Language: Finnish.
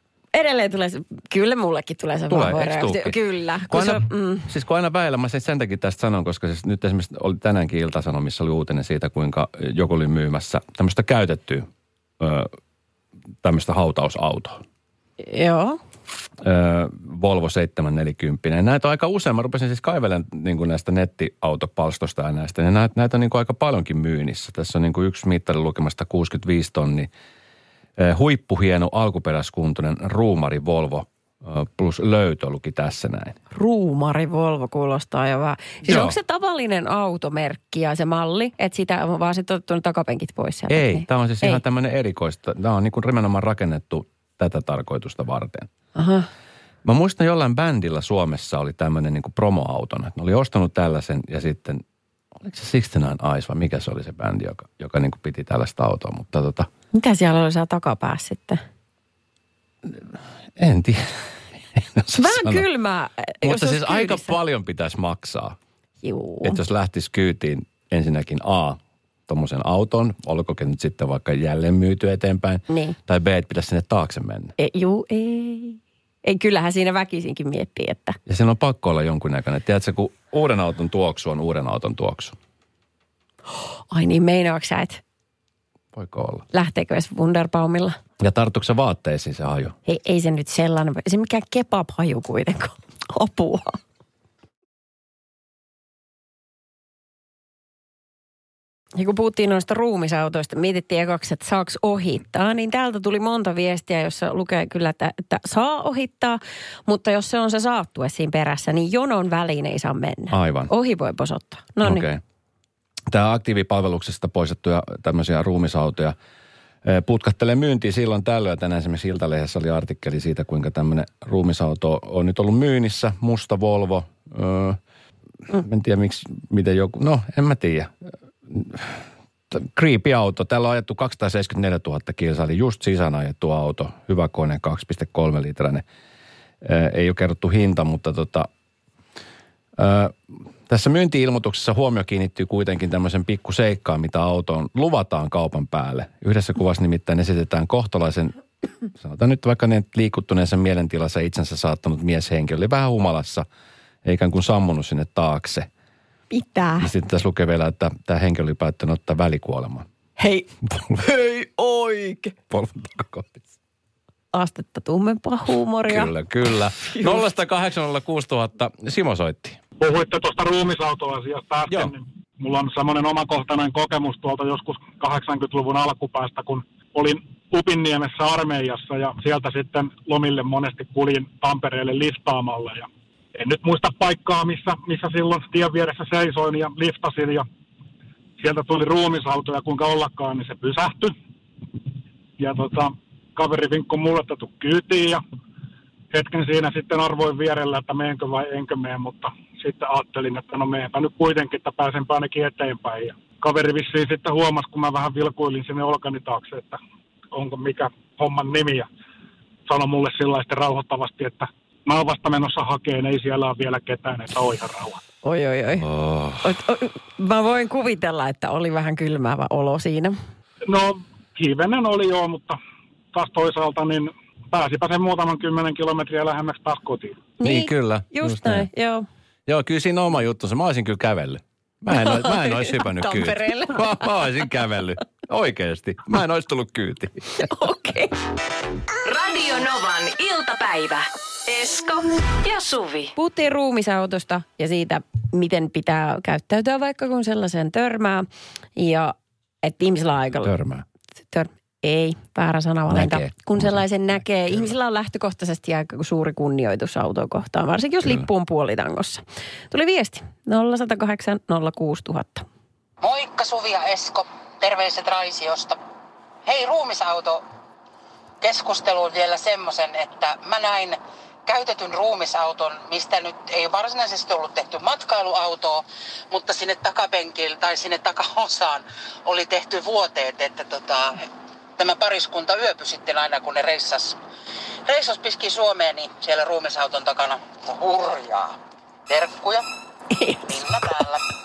Edelleen tulee se, kyllä mullekin tulee se Tulee, vahva? Kyllä. Kun Kun aina, se, mm, Siis kun aina väillä, mä sen, sen takia tästä sanon, koska siis nyt esimerkiksi oli tänäänkin Ilta-Sanomissa oli uutinen siitä, kuinka joku oli myymässä tämmöistä käytettyä ö, tämmöistä hautausautoa. joo. Volvo 740. Ja näitä on aika usein. Mä rupesin siis kaivelemaan niin kuin näistä nettiautopalstosta ja näistä. Ja näitä, näitä on niin kuin aika paljonkin myynnissä. Tässä on niin kuin yksi mittari lukemasta 65 tonni. Huippuhieno alkuperäiskuntoinen ruumari Volvo plus löytö luki tässä näin. Ruumari Volvo kuulostaa jo vähän. Siis Joo. onko se tavallinen automerkki ja se malli, että sitä on vaan sitten otettu takapenkit pois sieltä? Ei, Niin. tämä on siis Ei. ihan tämmöinen erikoista. Tämä on niin kuin nimenomaan rakennettu tätä tarkoitusta varten. Aha. Mä muistan jollain bändillä Suomessa oli tämmöinen niin promoauton. Ne oli ostanut tällaisen ja sitten, oliko se 69 Eyes vai mikä se oli se bändi, joka, joka niin piti tällaista autoa. Mutta tota, Mitä siellä oli siellä takapäässä sitten? en tiedä. En Vähän sanoa. kylmää. Mutta siis aika kyydissä. paljon pitäisi maksaa. Juu. Että jos lähtisi kyytiin ensinnäkin A, tuommoisen auton, olkoon nyt sitten vaikka jälleen myyty eteenpäin. Niin. Tai B, että pitäisi sinne taakse mennä. E, juu, ei. Ei, kyllähän siinä väkisinkin miettii, että Ja sen on pakko olla jonkunnäköinen. Tiedätkö, kun uuden auton tuoksu on uuden auton tuoksu. ai niin meinaatko sä, että Voiko olla? lähteekö edes Wunderbaumilla? Ja tarttuuko se vaatteisiin se haju? Ei, ei se nyt sellainen, ei se mikään kebab-haju kuitenkaan. Apua. Ja kun puhuttiin noista ruumisautoista, mietittiin ekaksi, että saako ohittaa, niin täältä tuli monta viestiä, jossa lukee kyllä, että, että saa ohittaa, mutta jos se on se saattue siinä perässä, niin jonon väliin ei saa mennä. Aivan. Ohi voi posottaa. No niin. Okay. Tämä aktiivipalveluksesta poistettuja tämmöisiä ruumisautoja eh, putkattelee myyntiin silloin tällöin. Tänään esimerkiksi Iltalehdessä oli artikkeli siitä, kuinka tämmöinen ruumisauto on nyt ollut myynnissä. Musta Volvo. Öö, En tiedä miksi, miten joku, no en mä tiedä. Creepy auto. Täällä on ajettu 274 000 kilsaa, eli just sisään ajettu auto. Hyvä kone, 2,3 litrainen. Ö, Ei ole kerrottu hinta, mutta tota, ö, tässä myynti-ilmoituksessa huomio kiinnittyy kuitenkin tämmöisen pikku seikkaan, mitä autoon luvataan kaupan päälle. Yhdessä kuvassa nimittäin esitetään kohtalaisen, sanotaan nyt vaikka ne liikuttuneessa mielentilassa itsensä saattanut mieshenkilö. Oli vähän humalassa, eikä kuin sammunut sinne taakse. Mitä? Ja sitten tässä lukee vielä, että tämä henkilö oli päättänyt ottaa välikuoleman. Hei, hei oike. Polven takakohdissa. Astetta tummempaa huumoria. Kyllä, kyllä. 0806000 Simo soitti. puhuitte tuosta ruumisautoasiasta äsken, Joo. niin mulla on semmoinen omakohtainen kokemus tuolta joskus 80-luvun alkupäästä, kun olin Upinniemessä armeijassa ja sieltä sitten lomille monesti kuljin Tampereelle liftaamalla ja en nyt muista paikkaa, missä, missä silloin tien vieressä seisoin ja liftasin ja sieltä tuli ruumisauto ja kuinka ollakaan, niin se pysähtyi. Ja tota, kaveri vinkko mulle, että tuu kyytiin ja hetken siinä sitten arvoin vierellä, että meenkö vai enkö mene, mutta sitten ajattelin, että no meenpä nyt kuitenkin, että pääsenpä ainakin eteenpäin. Ja kaveri vissiin sitten huomasi, kun mä vähän vilkuilin sinne olkani taakse, että onko mikä homman nimi. Ja sanoi mulle sillä rauhoittavasti, että mä oon vasta menossa hakeen, ei siellä ole vielä ketään, että on ihan rauha. Oi, oi, oi. Oh. Ot, o, mä voin kuvitella, että oli vähän kylmäävä olo siinä. No, hivenen oli joo, mutta taas toisaalta niin pääsipä sen muutaman kymmenen kilometriä lähemmäksi taas kotiin. Niin, kyllä. Just, Just näin, näin. joo. Joo, kyllä siinä on oma juttunsa. Mä olisin kyllä kävellyt. Mä en, mä en olisi hypännyt kyytiin. Mä, mä olisin kävellyt. Oikeesti. Mä en olisi tullut kyytiin. Okei. Okay. Radio Novan iltapäivä. Esko ja Suvi. Puhuttiin ruumisautosta ja siitä, miten pitää käyttäytyä vaikka kun sellaisen törmää. Ja että viimeisellä aikalla... Törmää. Tör, Ei, väärä sanavalinta. Näkee. Kun sellaisen näkee, ihmisillä on lähtökohtaisesti aika suuri kunnioitus autoa kohtaan, varsinkin jos Kyllä. lippu on puolitangossa. Tuli viesti 0108 06000. Moikka Suvi ja Esko, terveiset Raisiosta. Hei ruumisauto keskusteluun vielä semmoisen, että mä näin käytetyn ruumisauton, mistä nyt ei varsinaisesti ollut tehty matkailuautoa, mutta sinne takapenkille tai sinne takaosaan oli tehty vuoteet, että tota, tämä pariskunta yöpy sitten aina kun ne reissas, reissas piski Suomeen, niin siellä ruumisauton takana hurjaa. Terkkuja, Minna täällä.